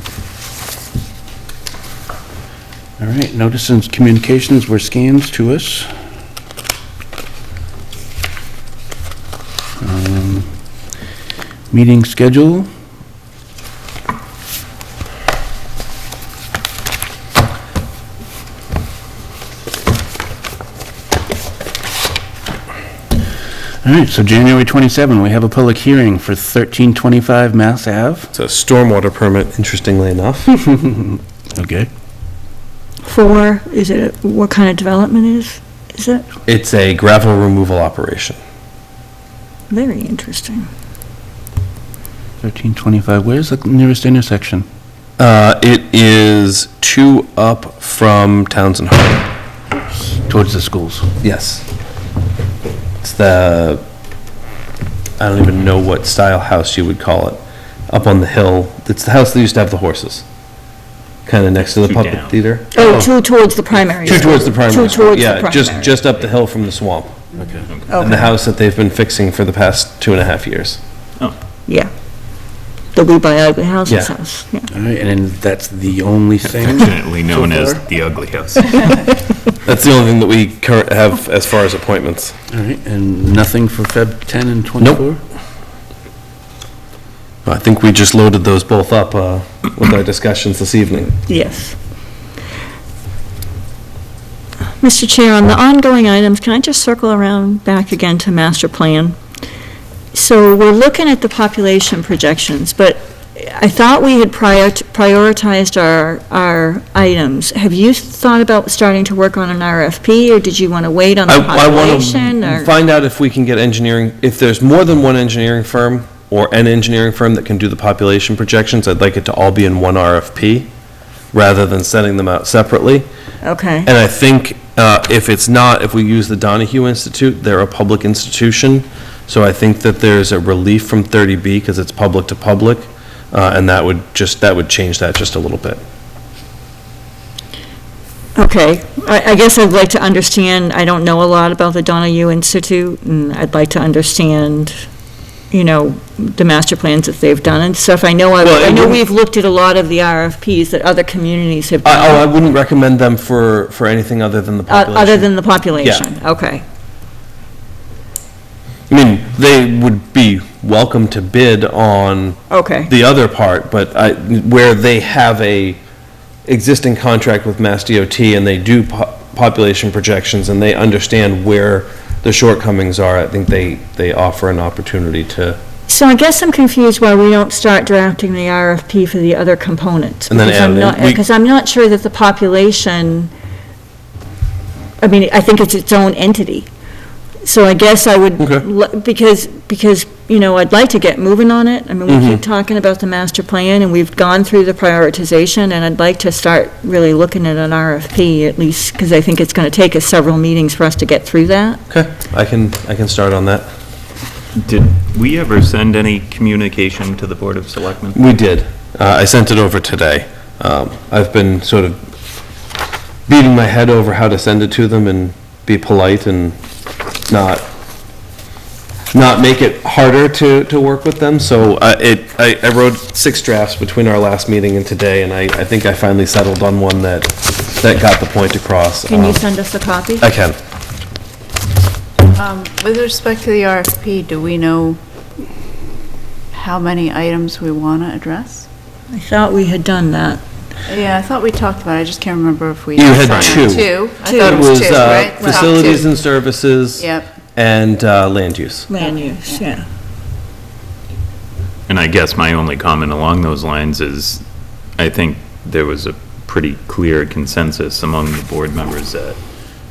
All right, notice and communications were scanned to us. Um, Meeting schedule, all right, so January 27, we have a public hearing for 1325 Mass Ave. It's a stormwater permit, interestingly enough. Okay. For, is it, what kind of development is, is it? It's a gravel removal operation. Very interesting. 1325, where's the nearest intersection? Uh, it is two up from Townsend Harbor. Towards the schools. Yes. It's the, I don't even know what style house you would call it, up on the hill. It's the house that used to have the horses, kind of next to the Two puppet down. theater. Oh, two towards the primary. Two towards the primary. Two school. towards the Yeah, just, primary. just up the hill from the swamp. Okay. And the Okay, house that they've been fixing for the past two and a half years. yeah. The We Buy Ugly Houses Yeah. house, yeah. All right, and then that's the only thing? Affectionately known as far? the ugly house. That's the only thing that we current have as far as appointments. All right, and nothing for Feb 10 and 24? I think we just loaded those both up uh, with our discussions this evening. Yes. Mr. Chair, on the ongoing items, can I just circle around back again to master plan? So we're looking at the population projections, but I thought we had prior- prioritized our, our items. Have you thought about starting to work on an RFP, or did you want to wait on the I, I population? want to or- find out if we can get engineering, if there's more than one engineering firm or an engineering firm that can do the population projections, I'd like it to all be in one RFP rather than sending them out separately. Okay, And I think uh, if it's not, if we use the Donahue Institute, they're a public institution, so I think that there's a relief from 30B because it's public to public, uh, and that would just, that would change that just a little bit. okay. I, I guess I'd like to understand, I don't know a lot about the Donahue Institute, and I'd like to understand, you know, the master plans that they've done and stuff. I know, Well, I it I know wouldn't- we've looked at a lot of the RFPs that other communities have I- Oh, I done, wouldn't recommend them for, for anything other than the o- population. Uh, other than the population. Okay, I mean, they would be welcome to bid on okay, the other part, but I, where they have a existing contract with Mass DOT and they do po- population projections and they understand where the shortcomings are, I think they, they offer an opportunity to, So I guess I'm confused why we don't start drafting the RFP for the other components. And then because add I'm it in. not- We- Because I'm not sure that the population, I mean, I think it's its own entity. So I guess I would, Okay. l- because, because, you know, I'd like to get moving on it. I mean, Mm-hmm. we keep talking about the master plan, and we've gone through the prioritization, and I'd like to start really looking at an RFP, at least, because I think it's going to take us several meetings for us to get through that. okay, I can, I can start on that. Did we ever send any communication to the Board of Selectmen? We did. Uh, I sent it over today. Um, I've been sort of beating my head over how to send it to them and be polite and not, not make it harder to, to work with them. So uh, it, I, I wrote six drafts between our last meeting and today, and I, I think I finally settled on one that, that got the point across. Can you Um, send us a copy? I can. Um, With respect to the RFP, do we know how many items we want to address? I thought we had done that. Yeah, I thought we talked about it, I just can't remember if we. You had decided. two. Two? I Two. thought it was two, uh, right? Top two. Facilities and services. Yep, And uh, land use. Land use, yeah. And I guess my only comment along those lines is, I think there was a pretty clear consensus among the board members that